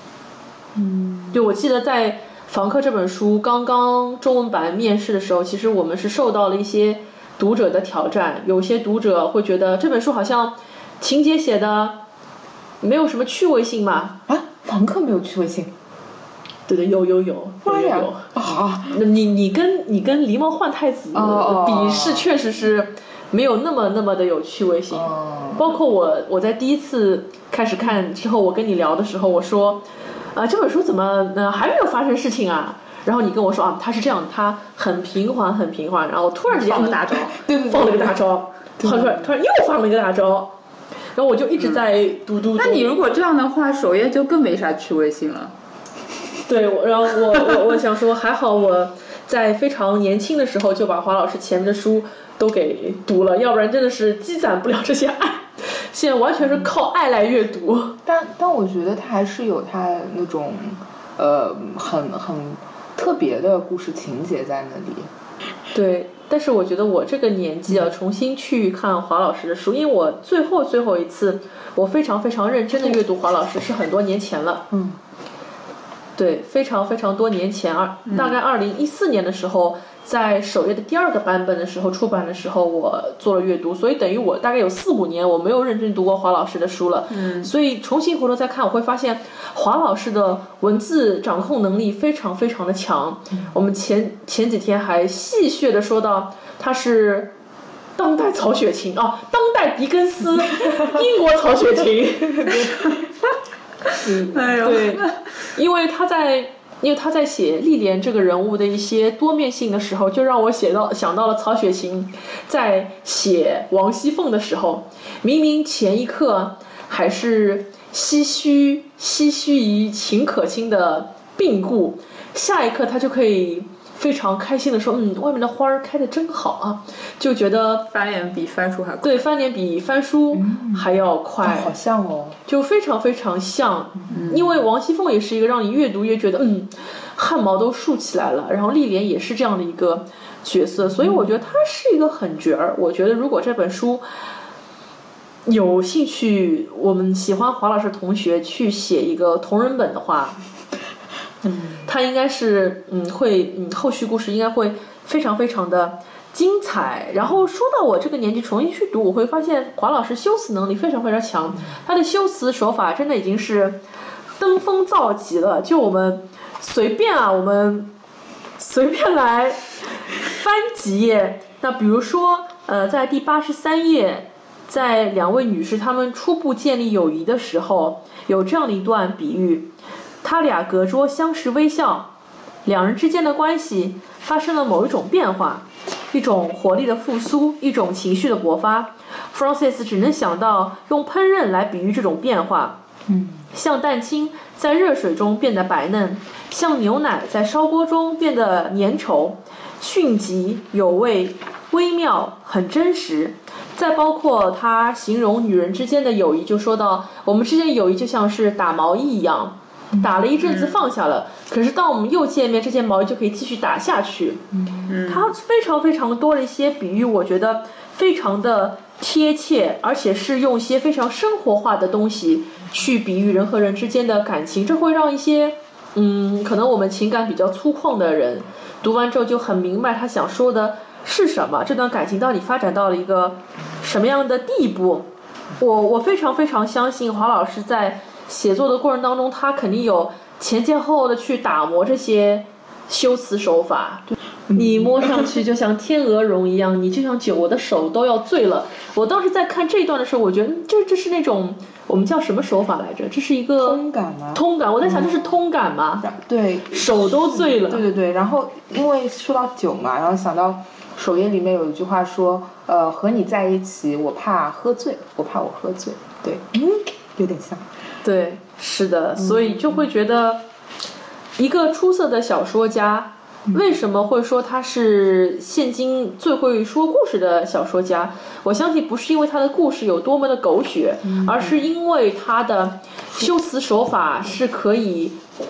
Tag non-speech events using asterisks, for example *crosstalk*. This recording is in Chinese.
嗯，对我记得在《房客》这本书刚刚中文版面世的时候，其实我们是受到了一些读者的挑战，有些读者会觉得这本书好像情节写的没有什么趣味性嘛。啊，房客没有趣味性，对对，有有有有有有。啊！那你你跟你跟狸猫换太子比是确实是没有那么那么的有趣味性。哦，包括我我在第一次开始看之后，我跟你聊的时候，我说，啊、这本书怎么呃还没有发生事情啊？然后你跟我说啊，他是这样，他很平缓，很平缓，然后突然之间放了大招，对对对，放了个大招，突然突然又放了一个大招，然后我就一直在嘟嘟。那你如果这样的话，首页就更没啥趣味性了。对，我然后我我我想说，还好我在非常年轻的时候就把华老师前面的书都给读了，要不然真的是积攒不了这些爱。现在完全是靠爱来阅读。但但我觉得他还是有他那种呃很很特别的故事情节在那里。对，但是我觉得我这个年纪啊，重新去看华老师的书，因为我最后最后一次我非常非常认真的阅读华老师是很多年前了。嗯。对，非常非常多年前，二大概二零一四年的时候，在首页的第二个版本的时候出版的时候，我做了阅读，所以等于我大概有四五年我没有认真读过华老师的书了。嗯，所以重新回头再看，我会发现华老师的文字掌控能力非常非常的强。我们前前几天还戏谑的说到他是当代曹雪芹啊，当代狄更斯，*laughs* 英国曹雪芹。嗯，*laughs* *laughs* 哎呦，对，因为他在，因为他在写丽莲这个人物的一些多面性的时候，就让我写到想到了曹雪芹在写王熙凤的时候，明明前一刻还是唏嘘唏嘘于秦可卿的病故，下一刻他就可以。非常开心的说，嗯，外面的花儿开的真好啊，就觉得翻脸比翻书还快。对，翻脸比翻书还要快，好像哦，就非常非常像。因为王熙凤也是一个让你越读越觉得，嗯，汗毛都竖起来了。然后丽莲也是这样的一个角色，所以我觉得她是一个狠角儿。我觉得如果这本书有兴趣，我们喜欢华老师同学去写一个同人本的话。嗯，他应该是嗯会嗯后续故事应该会非常非常的精彩。然后说到我这个年纪重新去读，我会发现华老师修辞能力非常非常强，他的修辞手法真的已经是登峰造极了。就我们随便啊，我们随便来翻几页。那比如说呃，在第八十三页，在两位女士她们初步建立友谊的时候，有这样的一段比喻。他俩隔桌相视微笑，两人之间的关系发生了某一种变化，一种活力的复苏，一种情绪的勃发。Francis 只能想到用烹饪来比喻这种变化，嗯，像蛋清在热水中变得白嫩，像牛奶在烧锅中变得粘稠，迅疾有味，微妙，很真实。再包括他形容女人之间的友谊，就说到我们之间友谊就像是打毛衣一样。打了一阵子放下了，可是当我们又见面，这件毛衣就可以继续打下去。嗯，它非常非常多的一些比喻，我觉得非常的贴切，而且是用一些非常生活化的东西去比喻人和人之间的感情，这会让一些嗯，可能我们情感比较粗犷的人读完之后就很明白他想说的是什么，这段感情到底发展到了一个什么样的地步。我我非常非常相信华老师在。写作的过程当中，他肯定有前前后后的去打磨这些修辞手法。你摸上去就像天鹅绒一样，你就像酒，我的手都要醉了。我当时在看这一段的时候，我觉得这这是那种我们叫什么手法来着？这是一个通感吗？通感，我在想这是通感吗？对，手都醉了。对对对，然后因为说到酒嘛，然后想到首页里面有一句话说，呃，和你在一起，我怕喝醉，我怕我喝醉。对，嗯，有点像。对，是的，所以就会觉得，一个出色的小说家，为什么会说他是现今最会说故事的小说家？我相信不是因为他的故事有多么的狗血，而是因为他的修辞手法是可以，